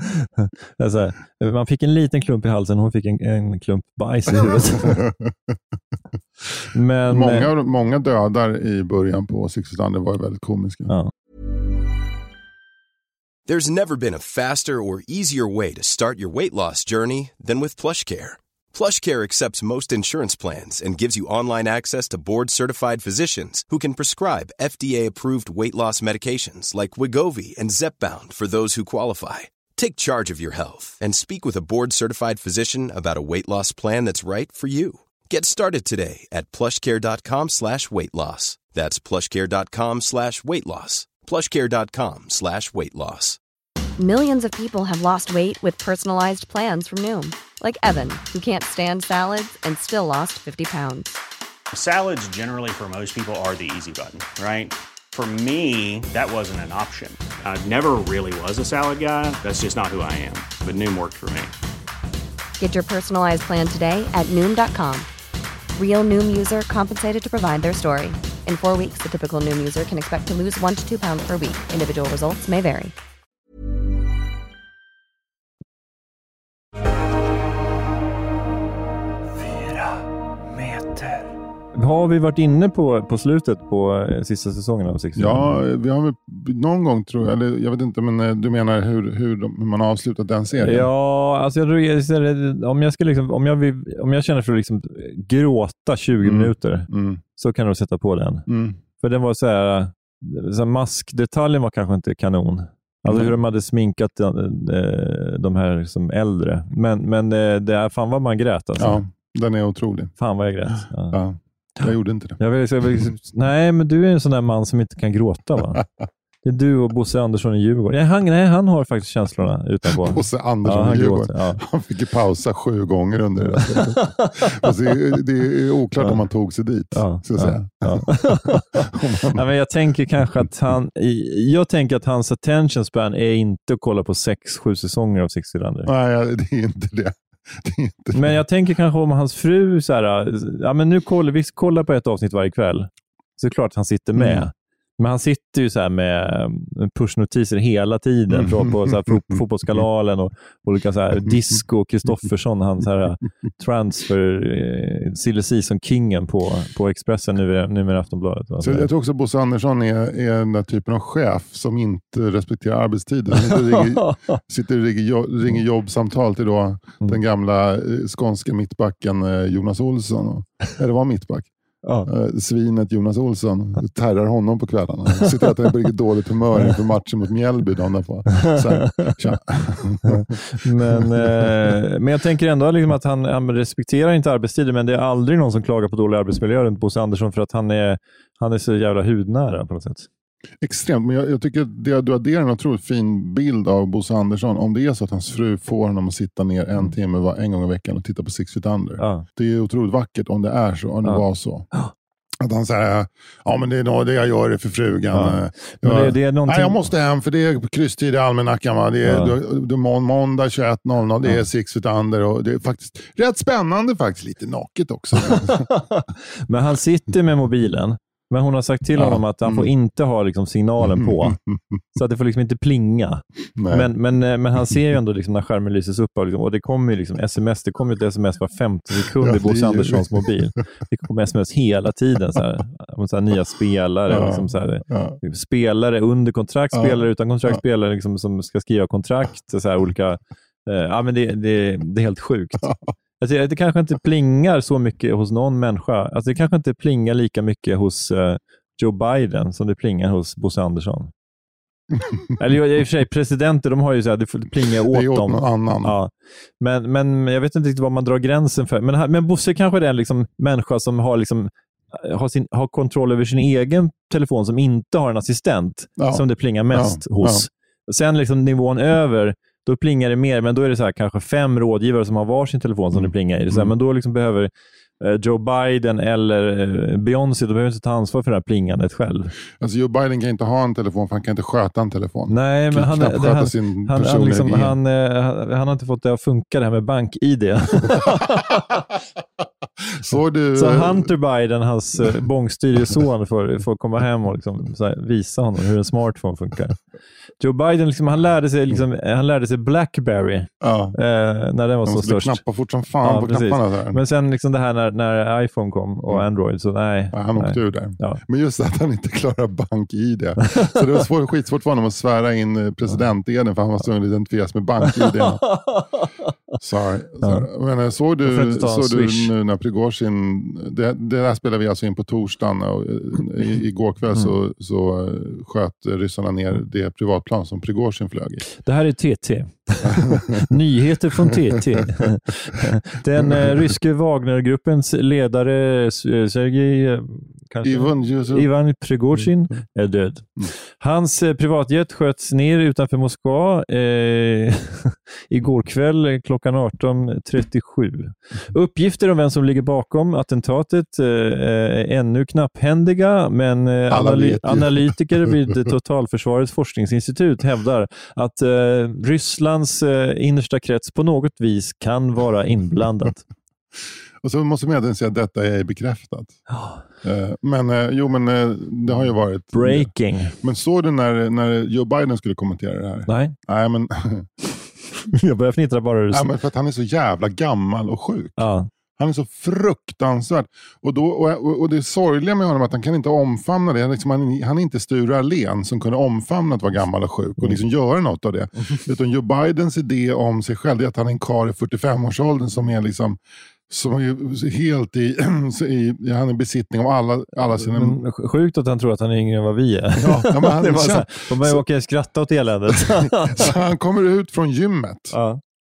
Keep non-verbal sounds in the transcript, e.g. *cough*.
så här, man fick en liten klump i halsen, hon fick en, en klump bajs i *laughs* huvudet. men, eh, många, många dödar i början på Six Feet Under var ju väldigt komiska. ja. There's never been a faster or easier way to start your weight loss journey than with PlushCare. PlushCare accepts most insurance plans and gives you online access to board-certified physicians who can prescribe FDA-approved weight loss medications like Wigovi and Zepbound for those who qualify. Take charge of your health and speak with a board-certified physician about a weight loss plan that's right for you. Get started today at plushcare.com slash weight loss. That's plushcare.com slash weight loss. plushcare.com slash weight loss. Millions of people have lost weight with personalized plans from Noom, like Evan, who can't stand salads and still lost 50 pounds. Salads, generally, for most people, are the easy button, right? For me, that wasn't an option. I never really was a salad guy. That's just not who I am. But Noom worked for me. Get your personalized plan today at Noom.com. Real Noom user compensated to provide their story. In four weeks, the typical Noom user can expect to lose one to two pounds per week. Individual results may vary. Har vi varit inne på, på slutet på eh, sista säsongen av Six Feet Ja, Under? vi har väl någon gång tror jag, eller jag vet inte, men eh, du menar hur, hur, de, hur man har avslutat den serien? Ja, alltså jag, tror- jag- så- om, jag ska liksom, om, jag vill, om jag känner för att liksom gråta 20 Mm. minuter Mm, så kan du sätta på den. mm, För den var så här, så här maskdetaljen var kanske inte kanon. Alltså Mm. hur de hade sminkat de, de här som äldre. Men, men eh, det är, fan vad man grät alltså. ja, den är otrolig. Fan vad jag grät. Ja. Ja, jag gjorde inte det. Jag vill, jag vill, liksom- nej, men du är en sån där man som inte kan gråta *laughs* va? Det är du och Bosse Andersson i Djurgården. Nej, han, nej, han har faktiskt känslorna utanpå. Bosse ja, Andersson i han Djurgården. gråter. Ja. *laughs* Han fick ju pausa sju gånger under det. *laughs* alltså, det, är, det är oklart om han tog sig dit. Ja, ska jag ja, säga. *laughs* ja. Nej, men jag tänker kanske att han, i- jag tänker att hans attention span är inte att kolla på sex, sju säsonger av Six Feet Under. Nej, det är inte det. det, är inte det. Men jag tänker kanske om hans fru, så här, ja, men nu kollar, vi kollar på ett avsnitt varje kväll. Så är det klart att han sitter med. Mm. Men han sitter ju så här med eh, pushnotiser hela tiden Mm. från på så här, fo- fotbollskanalen och olika så här, disco Kristoffersson, han så här, eh, transfer, eh, silly season-kingen på, på Expressen, nu, nu med Aftonbladet. va? Så *laughs* jag tror också att Bosse Andersson är, är den där typen av chef som inte respekterar arbetstiden. *laughs* Som inte ringer, sitter och ringer, jo- ringer jobbsamtal till då den gamla eh, skånska mittbacken eh, Jonas Olsson. Och- Eller var han mittback? ja. Eh, Svinet Jonas Olsson terrar honom på kvällarna. Sitter och äter på riktigt dåligt humör inför matchen mot Mjällby dagen därpå. Så här, tja. Men, eh, men jag tänker ändå liksom att han, han respekterar inte arbetstider, men det är aldrig någon som klagar på dålig arbetsmiljö runt Bosse Andersson för att han är, han är så jävla hudnära på något sätt. Extremt, men jag, jag tycker att det, du adderar en otroligt fin bild av Bosse Andersson. Om det är så att hans fru får honom att sitta ner en timme var, en gång i veckan och titta på Six Feet Under. *laughs* Ja. Det är otroligt vackert om det är så, om det Ja. var så. Att han säger, ja men det är nog det jag gör det för frugan. Ja. Eh, Men jag- det, det är någonting... Nej, jag måste hem för det är krysstid i almanackan. Va? Det är, Ja. du, du, må- måndag 21.00, det är Six Feet Under och det är faktiskt rätt spännande faktiskt. Lite naket också. men han sitter med mobilen, men hon har sagt till Ja. honom att han får Mm. inte ha liksom signalen *laughs* på. Så att det får liksom inte plinga. *laughs* Nej. Men, men, eh, men han ser ju ändå liksom när skärmen lyses upp och, liksom, och det kommer ju liksom sms. Det kommer ju ett sms var 50 sekund Ja, det i är ju- Bosse Anderssons mobil. Det kommer sms hela tiden. Så här, om så här, nya spelare, Ja. liksom så här, ja. spelare under kontrakt, Ja. spelare utan kontrakt, Ja. spelare liksom, som ska skriva kontrakt. Så här, olika, eh, ja, men det, det, det är helt sjukt. Alltså, Jag ser att det kanske inte plingar så mycket hos någon människa. Alltså, det kanske inte plingar lika mycket hos eh, Joe Biden som det plingar hos Bosse *laughs* Andersson. Eller i och för sig, presidenter de har ju så här, det får plinga Det åt, är åt dem. någon annan. Ja. Men, men jag vet inte riktigt var man drar gränsen för. Men, han- men Bosse kanske är den liksom människa som har, liksom, har, sin, har kontroll över sin egen telefon som inte har en assistent Ja. som det plingar mest Ja. hos. Sen liksom nivån över, Då plingar det mer, men då är det så här, kanske fem rådgivare som har varsin telefon Mm. som det plingar i. Det är Så här, Men då liksom behöver eh, Joe Biden eller eh, Beyoncé, då behöver inte ta ansvar för det här plingandet själv. Alltså Joe Biden kan inte ha en telefon för han kan inte sköta en telefon. Nej, men Kan han, knappt det, sköta han, sin han, han, personliga liksom, ID. han, eh, han, han har inte fått det att funka det här med bank-id. Såg du, Så eh, Hunter Biden, hans eh, bångstyrige son, får, får komma hem och liksom, så här, visa honom hur en smartphone funkar. Joe Biden liksom, han lärde sig, liksom, han lärde sig Blackberry eh, ja, när den var de som skulle störst. knappa fort som fan Ja, på precis. knapparna. Så här. Men sen liksom det här när, när iPhone kom och Android, så nej. Ja, han åkte nej. ur där. Ja. Men just att han inte klarar bank-id. *laughs* Så det var svår, skitsvårt för honom att svära in eh, presidenteden för han var tvungen att identifieras *laughs* med bank-id. Sorry. Sorry. Men eh, såg Jag får du, inte ta en såg du swish. nu när Prigozjin, det, det här spelade vi alltså in på torsdagen och eh, i, igår kväll Mm. så, så eh, sköt ryssarna ner det privatplan som Prigozjin flög i. Det här är TT. *laughs* Nyheter från TT. Den eh, ryske Wagnergruppens ledare eh, Sergej eh, kanske? Ivan Yusuf. Ivan Prigozjin är död. Hans eh, privatjet sköts ner utanför Moskva eh, *laughs* igår kväll eh, klockan 18.37. Uppgifter om vem som ligger bakom attentatet eh, är ännu knapphändiga, men eh, Alla analy- *laughs* vet ju. analytiker vid Totalförsvarets forskningsinstitut hävdar att eh, Rysslands eh, innersta krets på något vis kan vara inblandad. *laughs* Och så måste man egentligen säga att detta är bekräftat. Eh, Men eh, jo, men eh, det har ju varit... Breaking. Men såg du när, när Joe Biden skulle kommentera det här? Nej, *laughs* Nej, men, jag börjar fnittra bara. hur du nej, sa- men för att han är så jävla gammal och sjuk. Ja, Han är så fruktansvärt. Och, då, och, och- och det sorgliga med honom är att han kan inte omfamna det. Han, liksom, han, han är inte Sture Allén som kunde omfamna att vara gammal och sjuk och liksom göra något *laughs* av det. Utan Joe Bidens idé om sig själv är att han är en karl i 45-årsåldern som är liksom som är helt i, *clears throat* i, han är i besittning av alla, alla sina... Men sj- sjukt att han tror att han är yngre än vad vi är. ja, *laughs* men han, Det var så så här, de började åka och skratta åt *laughs* eländet. så *laughs* han kommer ut från gymmet ja,